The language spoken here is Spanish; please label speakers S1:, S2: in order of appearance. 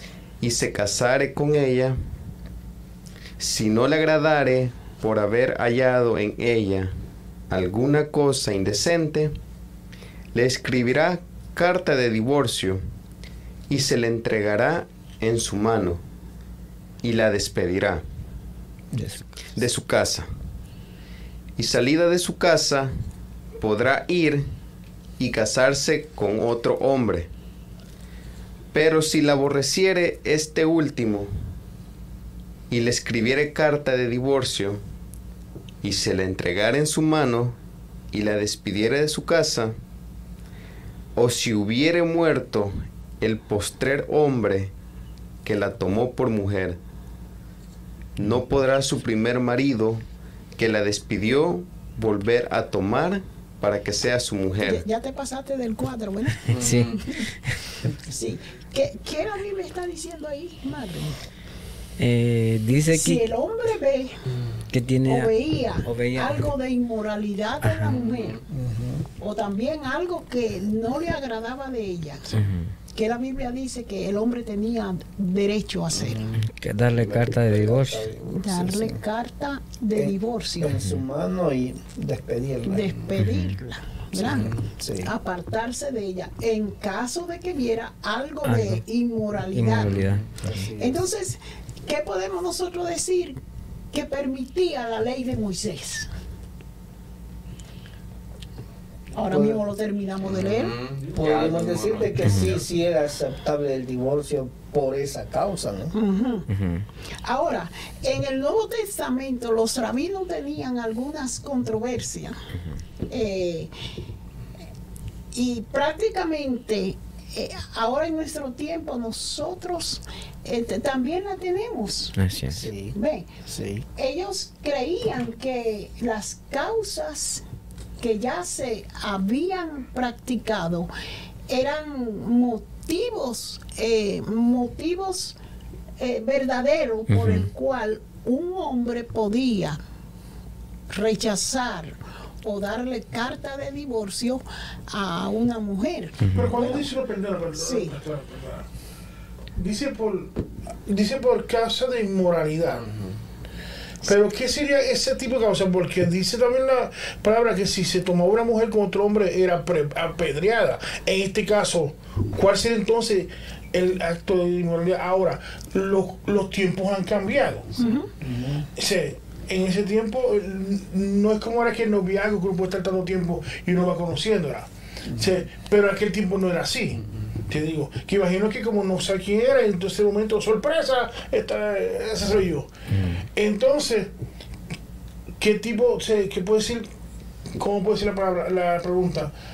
S1: y se casare con ella, si no le agradare por haber hallado en ella alguna cosa indecente, le escribirá carta de divorcio y se le entregará en su mano y la despedirá de su casa. Y salida de su casa podrá ir y casarse con otro hombre. Pero si la aborreciere este último y le escribiere carta de divorcio y se la entregara en su mano y la despidiere de su casa, o si hubiere muerto el postrer hombre que la tomó por mujer, no podrá su primer marido que la despidió volver a tomar para que sea su mujer.
S2: Ya, ya te pasaste del 4, ¿verdad?
S3: Sí.
S2: Sí. ¿Qué, qué la Biblia está diciendo ahí, madre?
S3: Eh, dice
S2: Si
S3: aquí
S2: el hombre ve
S3: que tiene.
S2: o veía,
S3: o veía-
S2: algo de inmoralidad en la mujer, o también algo que no le agradaba de ella,
S3: Ujú.
S2: Que la Biblia dice que el hombre tenía derecho a hacer,
S3: Que darle carta de divorcio.
S2: darle
S4: Sí, sí.
S2: carta de
S4: En-
S2: divorcio,
S4: En su mano y despedirla.
S2: despedirla, ¿verdad?
S4: Sí.
S2: apartarse de ella en caso de que viera algo de inmoralidad. Entonces, ¿qué podemos nosotros decir que permitía la ley de Moisés? Ahora
S4: Pues-
S2: mismo lo terminamos de leer.
S5: Mm,
S4: Podemos
S5: ya,
S4: decir de que sí, sí era aceptable el divorcio por esa causa, ¿no?
S2: Ahora, en el Nuevo Testamento los rabinos tenían algunas controversias. Eh, y prácticamente eh, ahora en nuestro tiempo nosotros eh, t- también la tenemos.
S3: Así es.
S4: Sí,
S2: Ve,
S4: sí.
S2: ellos creían que las causas que ya se habían practicado eran motivos, eh, motivos eh, verdaderos por el cual un hombre podía rechazar o darle carta de divorcio a una mujer.
S6: Pero cuando dice lo perdona, perdona,
S2: Sí.
S6: Dice por, dice por causa de inmoralidad. Pero ¿qué sería ese tipo de causa? Porque dice también la palabra que si se tomaba una mujer con otro hombre era pre- apedreada. En este caso, ¿cuál sería entonces el acto de inmoralidad? Ahora, los, los tiempos han cambiado. O sea, en ese tiempo no es como ahora que el noviazgo que uno puede estar tanto tiempo y uno va conociéndola. O sea, pero aquel tiempo no era así. Te digo, que imagino que como no sé quién era, entonces de momento, sorpresa, esta, ese soy yo. Entonces, ¿qué tipo, o sea, qué puede decir, cómo puede ser la, palabra, la pregunta?